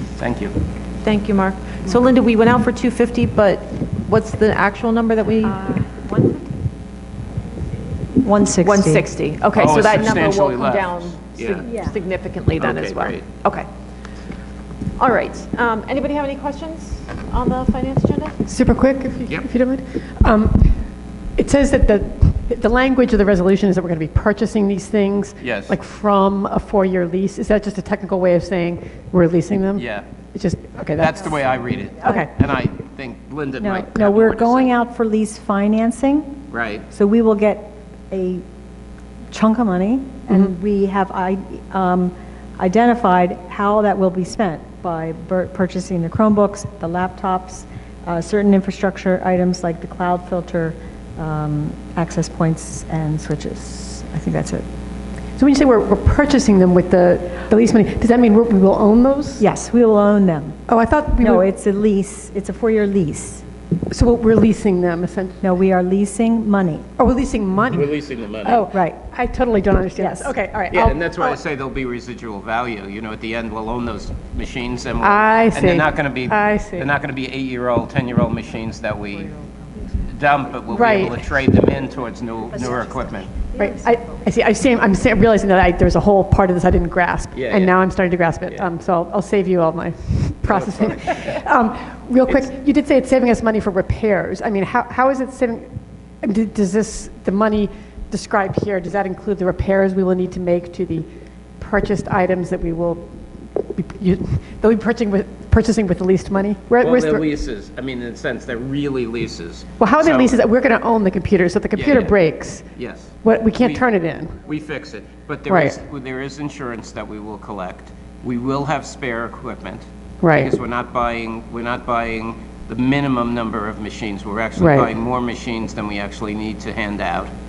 Thank you. thank you, Mark. So Linda, we went out for 250, but what's the actual number that we? 160. 160. Okay, Oh, so it's that number substantially will come down less. Yeah. sig- significantly then Okay, as well. great. Okay. All right. Um, Anybody have any questions on the finance agenda? Super quick, if you Yep. if you don't mind. Um, It says that the, the language of the resolution is that we're going to be purchasing these things. Yes. Like from a four-year lease. Is that just a technical way of saying we're leasing them? Yeah. It's just, okay, That's that's, the way I read it. Okay. And I think Linda might. No, have no, more we're to say. going out for lease financing, Right, so we will get a chunk of money, and we have i- um, identified how that will be spent by bur- purchasing the Chromebooks, the laptops, uh, certain infrastructure items like the cloud filter, um, access points, and switches. I think that's it. so when you say we're, we're purchasing them with the, the lease money, does that mean we're- we will own those? Yes, we will own them. Oh, I thought we No, were, it's a lease, it's a four-year lease. so we're leasing them essentially. No, we are leasing money. Oh, we're leasing money? releasing the money. Oh, Right. I totally don't understand this. Yes. Okay, all right. Yeah, I'll- and that's why I say there'll be residual value. You know, at the end, we'll own those machines and we'll. I And they're see. not going to be. I see. They're not going to be eight-year-old, 10-year-old machines that we dump, but we'll be Right. able to trade them in towards new, newer equipment. Right, I, I see, I see, I'm sa- realizing that I, there's a whole part of this I didn't grasp. Yeah, And yeah. now I'm starting to grasp it, um, so I'll, I'll save you all my processing. Um, Real quick, you did say it's saving us money for repairs. I mean, how, how is it saving, I mean, d- does this, the money described here, does that include the repairs we will need to make to the purchased items that we will, be- you- they'll be purchasing with, purchasing with the least money? We're- Well, we're- they're leases, I mean, in a sense, they're really leases. Well, how are they So- leases, we're going to own the computer, so if the computer yeah. breaks, Yes, what, We- we can't turn it in. we fix it, but there Right. is, there is insurance that we will collect. We will have spare equipment. Right. Because we're not buying, we're not buying the minimum number of machines. We're actually Right. buying more machines than we actually need to hand out.